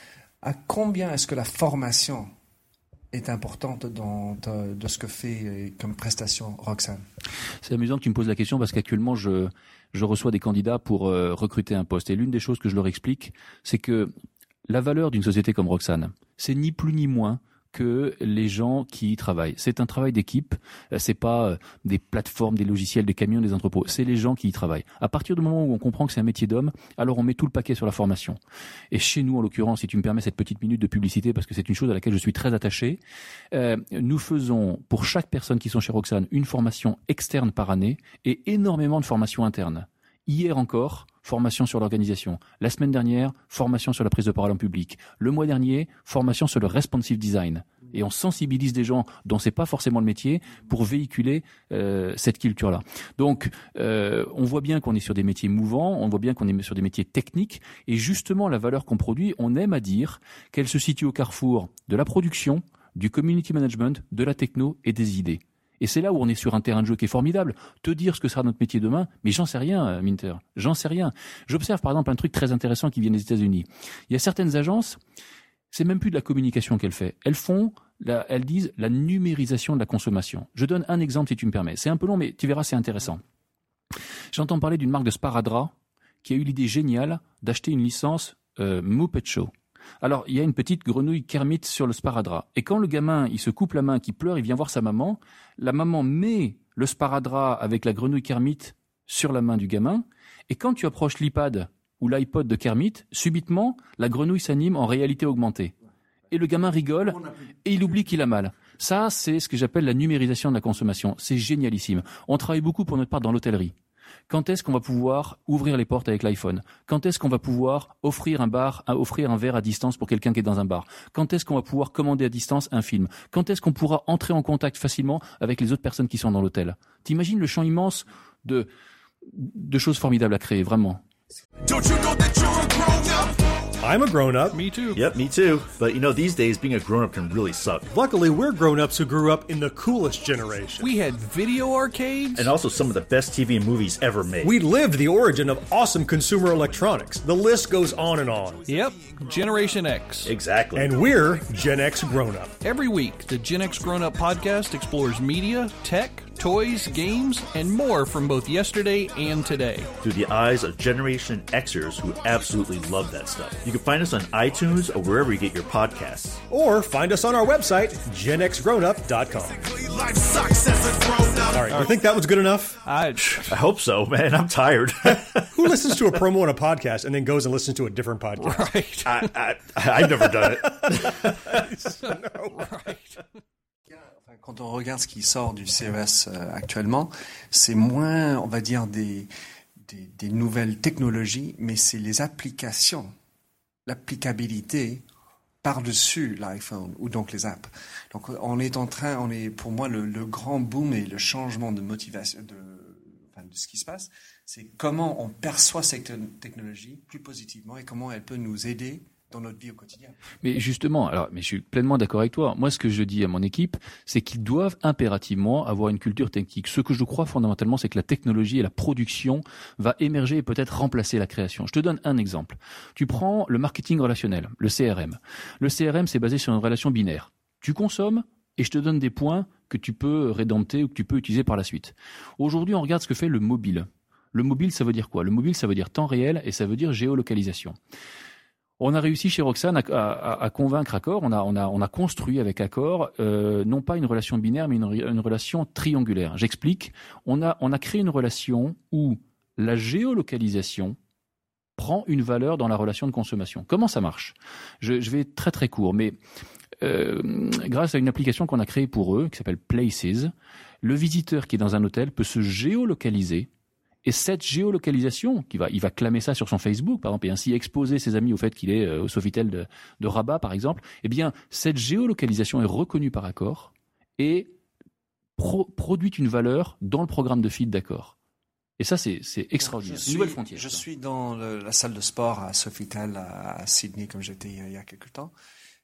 À combien est-ce que la formation est importante dans de ce que fait euh, comme prestation Roxane. C'est amusant que tu me poses la question parce qu'actuellement je, je reçois des candidats pour euh, recruter un poste. Et l'une des choses que je leur explique, c'est que la valeur d'une société comme Roxane, c'est ni plus ni moins que les gens qui y travaillent. C'est un travail d'équipe. Euh, c'est pas euh, des plateformes, des logiciels, des camions, des entrepôts. C'est les gens qui y travaillent. À partir du moment où on comprend que c'est un métier d'homme, alors on met tout le paquet sur la formation. Et chez nous, en l'occurrence, si tu me permets cette petite minute de publicité, parce que c'est une chose à laquelle je suis très attaché, euh, nous faisons pour chaque personne qui sont chez Roxane une formation externe par année et énormément de formations internes. Hier encore, formation sur l'organisation. La semaine dernière, formation sur la prise de parole en public. Le mois dernier, formation sur le responsive design. Et on sensibilise des gens dont c'est pas forcément le métier pour véhiculer euh, cette culture-là. Donc, euh, on voit bien qu'on est sur des métiers mouvants, on voit bien qu'on est sur des métiers techniques, et justement la valeur qu'on produit, on aime à dire qu'elle se situe au carrefour de la production, du community management, de la techno et des idées. Et c'est là où on est sur un terrain de jeu qui est formidable. Te dire ce que sera notre métier demain, mais j'en sais rien, euh, Minter. J'en sais rien. J'observe par exemple un truc très intéressant qui vient des États-Unis. Il y a certaines agences, c'est même plus de la communication qu'elles font. Elles font, elles disent la numérisation de la consommation. Je donne un exemple si tu me permets. C'est un peu long, mais tu verras, c'est intéressant. J'entends parler d'une marque de sparadrap qui a eu l'idée géniale d'acheter une licence euh, Show. Alors, il y a une petite grenouille Kermit sur le sparadrap. Et quand le gamin, il se coupe la main, qui pleure, il vient voir sa maman, la maman met le sparadrap avec la grenouille Kermit sur la main du gamin. Et quand tu approches l'iPad ou l'iPod de Kermit, subitement, la grenouille s'anime en réalité augmentée. Et le gamin rigole et il oublie qu'il a mal. Ça, c'est ce que j'appelle la numérisation de la consommation. C'est génialissime. On travaille beaucoup pour notre part dans l'hôtellerie. Quand est-ce qu'on va pouvoir ouvrir les portes avec l'iPhone? Quand est-ce qu'on va pouvoir offrir un bar, verre à distance pour quelqu'un qui est dans un bar? Quand est-ce qu'on va pouvoir commander à distance un film? Quand est-ce qu'on pourra entrer en contact facilement avec les autres personnes qui sont dans l'hôtel? T'imagines le champ immense de choses formidables à créer, vraiment? I'm a grown up. Me too. Yep, me too. But you know, these days being a grown up can really suck. Luckily, we're grown ups who grew up in the coolest generation. We had video arcades. And also some of the best TV and movies ever made. We lived the origin of awesome consumer electronics. The list goes on and on. Yep, Generation X. exactly. And we're Gen X grown up. Every week, the Gen X Grown Up podcast explores media, tech, toys, games, and more from both yesterday and today. through the eyes of Generation Xers who absolutely love that stuff. You can find us on iTunes or wherever you get your podcasts. Or find us on our website, genxgrownup.com. All right, you think that was good enough? I, I hope so, man. I'm tired. Who listens to a promo on a podcast and then goes and listens to a different podcast? right. I, I, I've never done it. Enfin, Quand on regarde ce qui sort du CES euh, actuellement, c'est moins, on va dire, des, nouvelles technologies, mais c'est les applications, l'applicabilité par-dessus l'iPhone ou donc les apps. Donc on est en train, on est pour moi le, grand boom et le changement de motivation de ce qui se passe, c'est comment on perçoit cette technologie plus positivement et comment elle peut nous aider dans notre vie au quotidien. Mais justement, alors, mais je suis pleinement d'accord avec toi. Moi, ce que je dis à mon équipe, c'est qu'ils doivent impérativement avoir une culture technique. Ce que je crois fondamentalement, c'est que la technologie et la production va émerger et peut-être remplacer la création. Je te donne un exemple. Tu prends le marketing relationnel, le CRM. Le CRM, c'est basé sur une relation binaire. Tu consommes et je te donne des points que tu peux rédempter ou que tu peux utiliser par la suite. Aujourd'hui, on regarde ce que fait le mobile. Le mobile, ça veut dire quoi? Le mobile, ça veut dire temps réel et ça veut dire géolocalisation. On a réussi chez Roxane à, convaincre Accor, on a, on, a, on a construit avec Accor euh, non pas une relation binaire, mais une, relation triangulaire. J'explique. On a, créé une relation où la géolocalisation prend une valeur dans la relation de consommation. Comment ça marche? Je, je vais être très très court, mais euh, grâce à une application qu'on a créée pour eux, qui s'appelle Places, le visiteur qui est dans un hôtel peut se géolocaliser et cette géolocalisation, qui va, il va clamer ça sur son Facebook, par exemple, et ainsi exposer ses amis au fait qu'il est euh, au Sofitel de, de Rabat, par exemple, eh bien, cette géolocalisation est reconnue par accord et pro- produit une valeur dans le programme de feed d'accord. Et ça, c'est extraordinaire. Je suis, nouvelle frontière. je ça. suis dans le- la salle de sport à Sofitel à, à Sydney, comme j'étais il y a- il y a quelque temps.